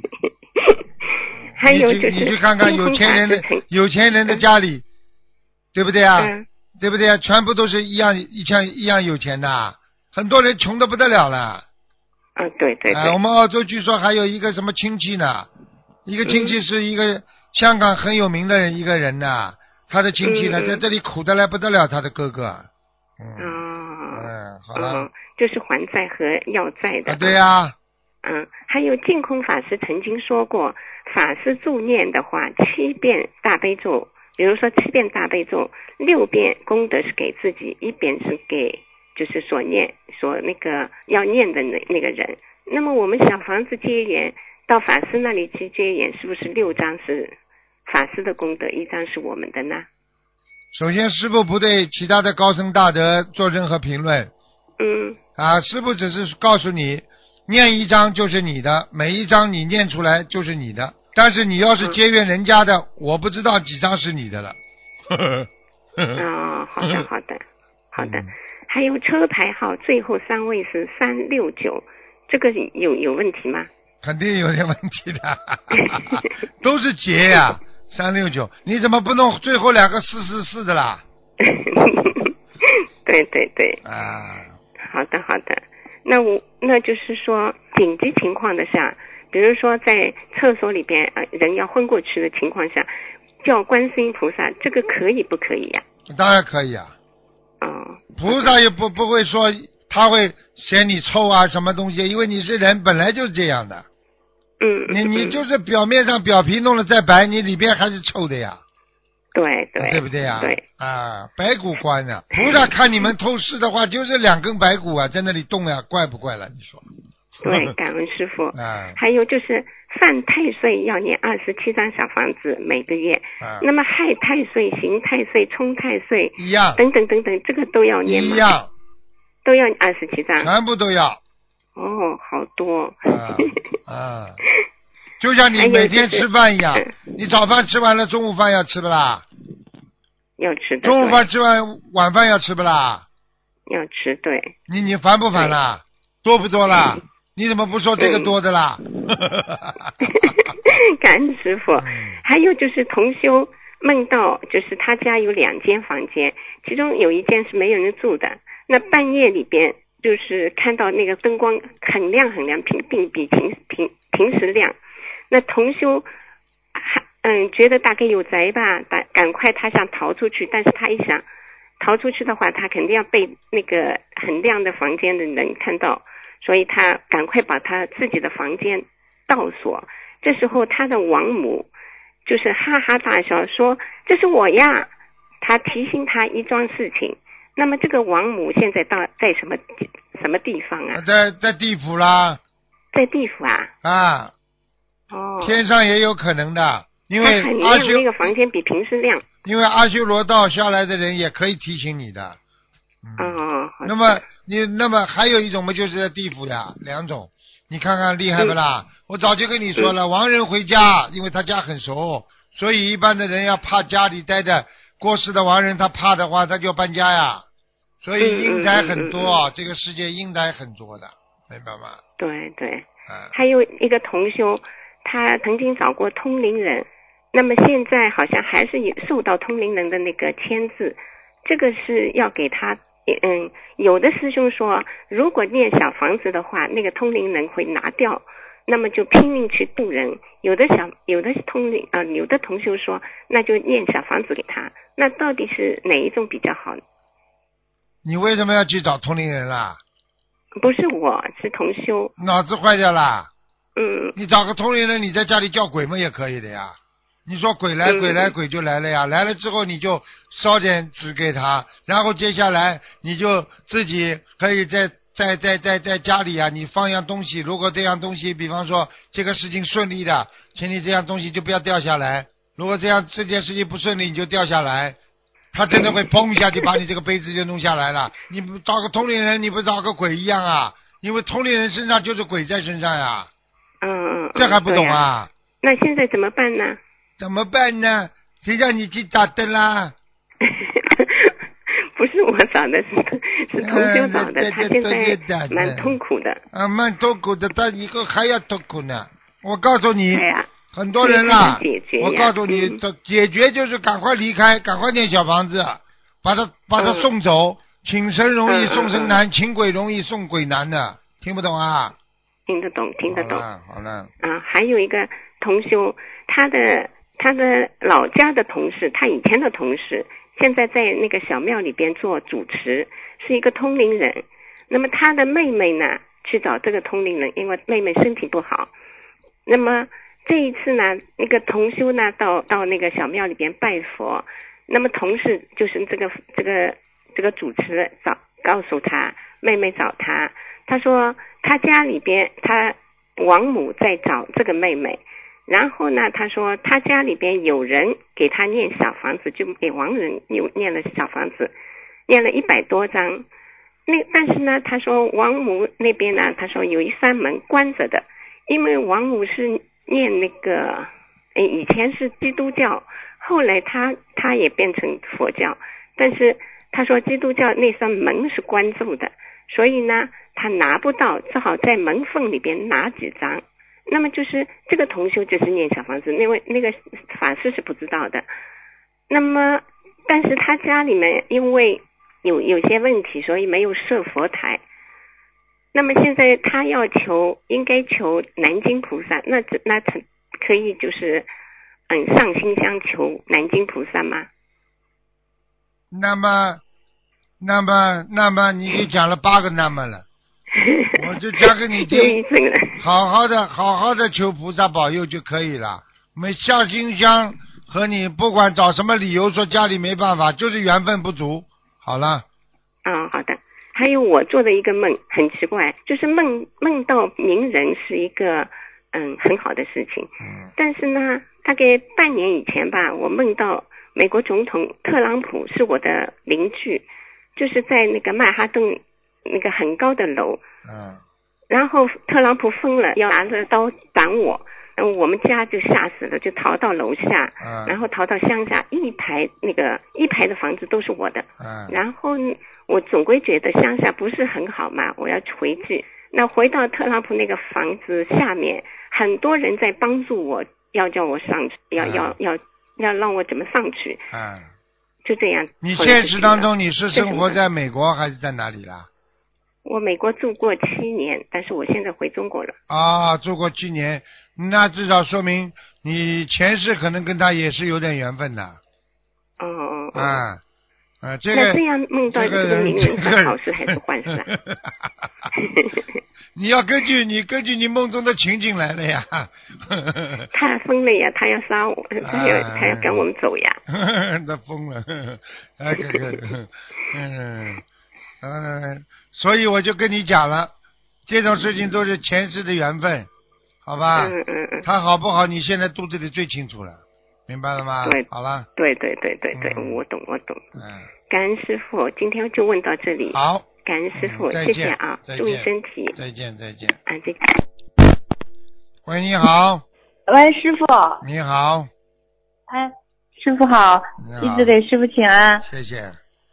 还有你去就是你去看看天空有钱人的塔之城有钱人的家里，对不对啊？嗯，对不对啊？全部都是一样一样一样有钱的，很多人穷的不得了了。嗯，对对对，哎，我们澳洲据说还有一个什么亲戚呢，一个亲戚嗯是一个香港很有名的人一个人呐，他的亲戚呢嗯嗯在这里苦的来不得了，他的哥哥。嗯，啊、哎，好了哦啊嗯，就是还债和要债的。啊，对呀、嗯，还有净空法师曾经说过，法师助念的话，七遍大悲咒，比如说七遍大悲咒，六遍功德是给自己，一遍是给就是所念所那个要念的那那个人。那么我们小房子结缘到法师那里去结缘，是不是六张是法师的功德，一张是我们的呢？首先，师傅不对其他的高僧大德做任何评论嗯啊，师傅只是告诉你，念一张就是你的，每一张你念出来就是你的。但是你要是结缘人家的，我不知道几张是你的了。呵呵呵哦，好的好的好的嗯。还有车牌号最后三位是三六九，这个有有问题吗？ 肯定有点问题的，都是结呀、三六九，你怎么不弄最后两个四四四的啦？对对对，啊，好的好的。那我那就是说紧急情况的下，比如说在厕所里边呃人要昏过去的情况下，叫观世音菩萨，这个可以不可以呀、当然可以啊，哦，菩萨也不不会说他会嫌你臭啊什么东西，因为你是人，本来就是这样的。嗯，你 你嗯就是表面上表皮弄得再白，你里边还是臭的呀，对对，不 对呀？对，啊，白骨观 呢、菩萨看你们透视的话，就是两根白骨啊，在那里动呀、怪不怪了？你说？对，感恩师傅。 啊还有就是犯太岁要念二十七张小房子每个月，啊，那么害太岁、刑太岁、冲太岁一样等等等等，这个都要念嗯一吗？样，嗯都要二十七张。全部都 要。哦，好多。 啊啊，就像哎你每天吃饭一样还有就，你早饭吃完了，中午饭要吃不啦？嗯要吃的，中午对饭吃完，晚饭要吃不啦？要吃，对，你你烦不烦啦？多不多啦？嗯你怎么不说这个多的啦？ 感恩师傅。还有就是同修梦到，就是他家有两间房间，其中有一间是没有人住的。那半夜里边就是看到那个灯光很亮很亮，平并比平平平时亮。那同修还嗯觉得大概有贼吧，赶赶快他想逃出去，但是他一想逃出去的话，他肯定要被那个很亮的房间的人看到，所以他赶快把他自己的房间倒锁。这时候他的王母就是哈哈大笑说：“这是我呀！”他提醒他一桩事情。那么这个王母现在到在什么地什么地方啊？ 在在地府啦在地府啊？啊，哦，天上也有可能的，因他为很阿亮，那个修房间比平时亮。因为阿修罗道下来的人也可以提醒你的。嗯，哦，好那么你那么还有一种嘛，就是在地府呀，两种，你看看厉害不啦？我早就跟你说了，亡人回家，因为他家很熟，所以一般的人要怕家里待着过世的亡人，他怕的话，他就要搬家呀。所以阴宅很多，这个世界阴宅很多的，明白吗？对对，啊，还有一个同修，他曾经找过通灵人，那么现在好像还是有受到通灵人的那个签字，这个是要给他。嗯，有的师兄说，如果念小房子的话，那个通灵人会拿掉，那么就拼命去渡人。有的小，有的通灵啊、呃有的同修说，那就念小房子给他。那到底是哪一种比较好？你为什么要去找通灵人啦？不是我，是同修。脑子坏掉啦？嗯，你找个通灵人，你在家里叫鬼嘛也可以的呀。你说鬼来嗯鬼来鬼就来了呀，来了之后你就烧点纸给他，然后接下来你就自己可以在在在在在家里啊，你放一样东西，如果这样东西，比方说这个事情顺利的，请你这样东西就不要掉下来；如果这样这件事情不顺利，你就掉下来，他真的会砰一下就把你这个杯子就弄下来了。你不找个通灵人，你不找个鬼一样啊？因为通灵人身上就是鬼在身上呀、嗯嗯， 这还不对懂呀啊？那现在怎么办呢？怎么办呢？谁叫你去打灯啦？ 不是我找的，是是同学找哎的，他对现对对在对对蛮痛苦的。啊，蛮痛苦的，但以后还要痛苦呢。我告诉你，对哎呀，很多人啦所以这，个解决呀我告诉你嗯，这解决就是赶快离开，赶快建小房子，把他把他嗯送走。请神容易嗯嗯送神难，请鬼容易送鬼难的，听不懂啊？听得懂，听得懂好。了好了，啊，还有一个同修，他的他的老家的同事，他以前的同事，现在在那个小庙里边做主持，是一个通灵人。那么他的妹妹呢，去找这个同龄人，因为妹妹身体不好。那么这一次呢，那个同修呢，到到那个小庙里边拜佛，那么同事就是这个这个这个主持人找告诉他，妹妹找他，他说他家里边他王母在找这个妹妹，然后呢，他说他家里边有人给他念小房子，就给王人又念了小房子，念了一百多章。那但是呢，他说王母那边呢，他说有一扇门关着的，因为王母是念那个，哎，以前是基督教，后来他他也变成佛教，但是他说基督教那扇门是关住的，所以呢，他拿不到，只好在门缝里边拿几张。那么就是这个同修就是念小房子，那位那个法师是不知道的。那么，但是他家里面因为有有些问题，所以没有设佛台。那么现在他要求，应该求南京菩萨，那这那他可以就是嗯上心香求南京菩萨吗？那么，那么，那么你就讲了八个那么了，我就讲给 你听忧郁症了，好好的，好好的求菩萨保佑就可以了。没下金香和你不管找什么理由说家里没办法，就是缘分不足。好了，嗯，好的。还有我做的一个梦很奇怪，就是梦梦到名人是一个嗯很好的事情，嗯但是呢，大概半年以前吧，我梦到美国总统特朗普是我的邻居，就是在那个曼哈顿那个很高的楼，嗯，然后特朗普疯了，要拿着刀斩我，然后我们家就吓死了，就逃到楼下，嗯然后逃到乡下，一排那个一排的房子都是我的，嗯然后呢我总归觉得乡下不是很好嘛，我要回去。那回到特朗普那个房子下面，很多人在帮助我，要叫我上去，要嗯要要要让我怎么上去，嗯，就这样。你现实当回去了，中你是生活在美国还是在哪里啦？我美国住过七年，但是我现在回中国了。啊，住过七年，那至少说明你前世可能跟他也是有点缘分的。哦哦哦。啊，啊，这那个这样梦到这这个个名人，人这个是人好事还是坏事啊？ 你要根据你根据你梦中的情景来的呀。 他疯了呀，他要杀我，他要啊他要赶我们走呀。 他疯了，哎，这个，嗯，嗯，所以我就跟你讲了，这种事情都是前世的缘分，好吧？嗯嗯嗯，啊他好不好，你现在肚子里最清楚了，明白了吗对？好了，对对对对对，嗯我懂我懂。嗯，感恩师傅，今天就问到这里。好，感恩师傅，嗯再谢见谢啊再，见注意身体。再见，再见。啊，再见。喂，你好，喂，师傅，你好，哎，师傅好，你好弟子给师傅请安。谢谢